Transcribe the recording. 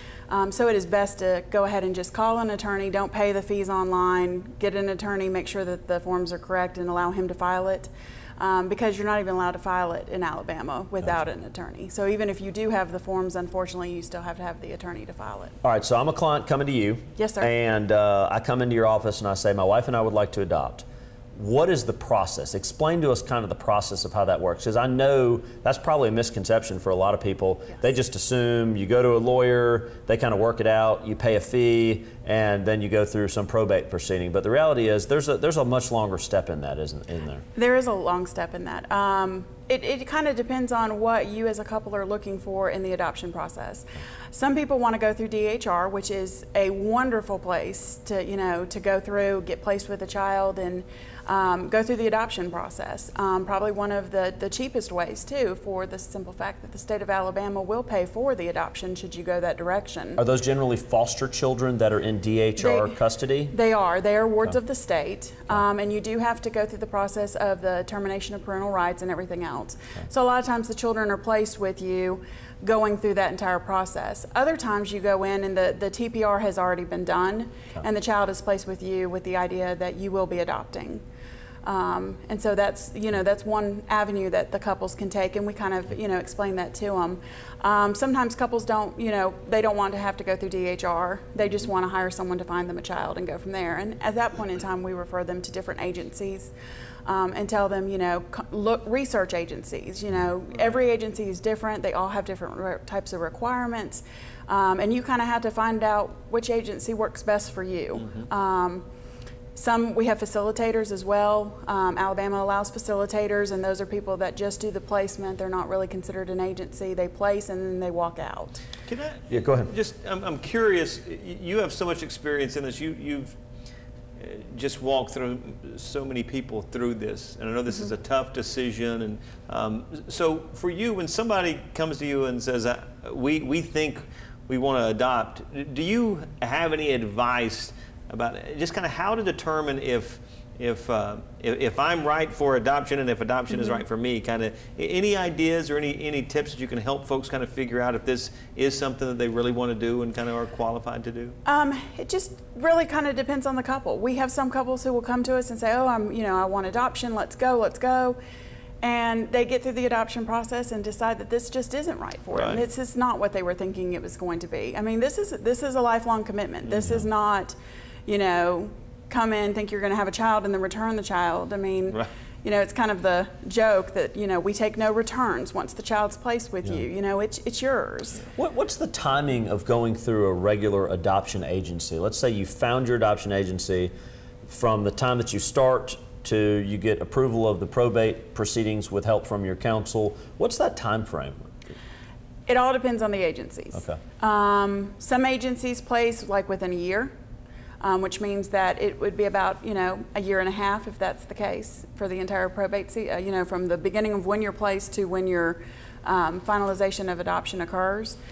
Um, so it is best to go ahead and just call an attorney, don't pay the fees online, get an attorney, make sure that the forms are correct and allow him to file it. Um, because you're not even allowed to file it in Alabama without an attorney. So even if you do have the forms, unfortunately, you still have to have the attorney to file it. All right, so I'm a client coming to you. Yes, sir. And uh, I come into your office and I say, my wife and I would like to adopt what is the process? Explain to us kind of the process of how that works, because I know that's probably a misconception for a lot of people. Yes. They just assume you go to a lawyer, they kind of work it out, you pay a fee, and then you go through some probate proceeding. But the reality is, there's a there's a much longer step in that, isn't in there? There is a long step in that. Um, it it kind of depends on what you as a couple are looking for in the adoption process. Some people want to go through DHR, which is a wonderful place to you know to go through, get placed with a child, and um, go through the adoption process. Um, probably one of the, the cheapest ways, too, for the simple fact that the state of Alabama will pay for the adoption should you go that direction. Are those generally foster children that are in DHR They- custody? They are. They are wards of the state, um, and you do have to go through the process of the termination of parental rights and everything else. So a lot of times the children are placed with you going through that entire process. Other times you go in and the, the TPR has already been done, and the child is placed with you with the idea that you will be adopting. Um, and so that's you know that's one avenue that the couples can take, and we kind of you know explain that to them. Um, sometimes couples don't you know they don't want to have to go through DHR. They just want to hire someone to find them a child and go from there. And at that point in time, we refer them to different agencies. Um, and tell them, you know, look, research agencies. You know, every agency is different. They all have different re- types of requirements, um, and you kind of have to find out which agency works best for you. Um, some, we have facilitators as well. Um, Alabama allows facilitators, and those are people that just do the placement. They're not really considered an agency. They place and then they walk out. Can I? Yeah, go ahead. Just, I'm, I'm curious. You have so much experience in this. You, you've just walked through so many people through this, and I know this is a tough decision. And um, so, for you, when somebody comes to you and says, uh, "We we think we want to adopt," do you have any advice about just kind of how to determine if? If, uh, if I'm right for adoption and if adoption is right for me, kind of any ideas or any any tips that you can help folks kind of figure out if this is something that they really want to do and kind of are qualified to do? Um, it just really kind of depends on the couple. We have some couples who will come to us and say, "Oh, I'm, you know, I want adoption. Let's go, let's go," and they get through the adoption process and decide that this just isn't right for them. Right. This is not what they were thinking it was going to be. I mean, this is this is a lifelong commitment. This is not, you know, come in think you're going to have a child and then return the child. I mean. Right. You know, it's kind of the joke that you know we take no returns once the child's placed with you. You know, it's it's yours. What, what's the timing of going through a regular adoption agency? Let's say you found your adoption agency from the time that you start to you get approval of the probate proceedings with help from your counsel. What's that time frame? It all depends on the agencies. Okay. Um, some agencies place like within a year, um, which means that it would be about you know a year and a half if that's the case for the entire probate. Se- uh, you know, from the beginning of when you're placed to when your um, finalization of adoption occurs.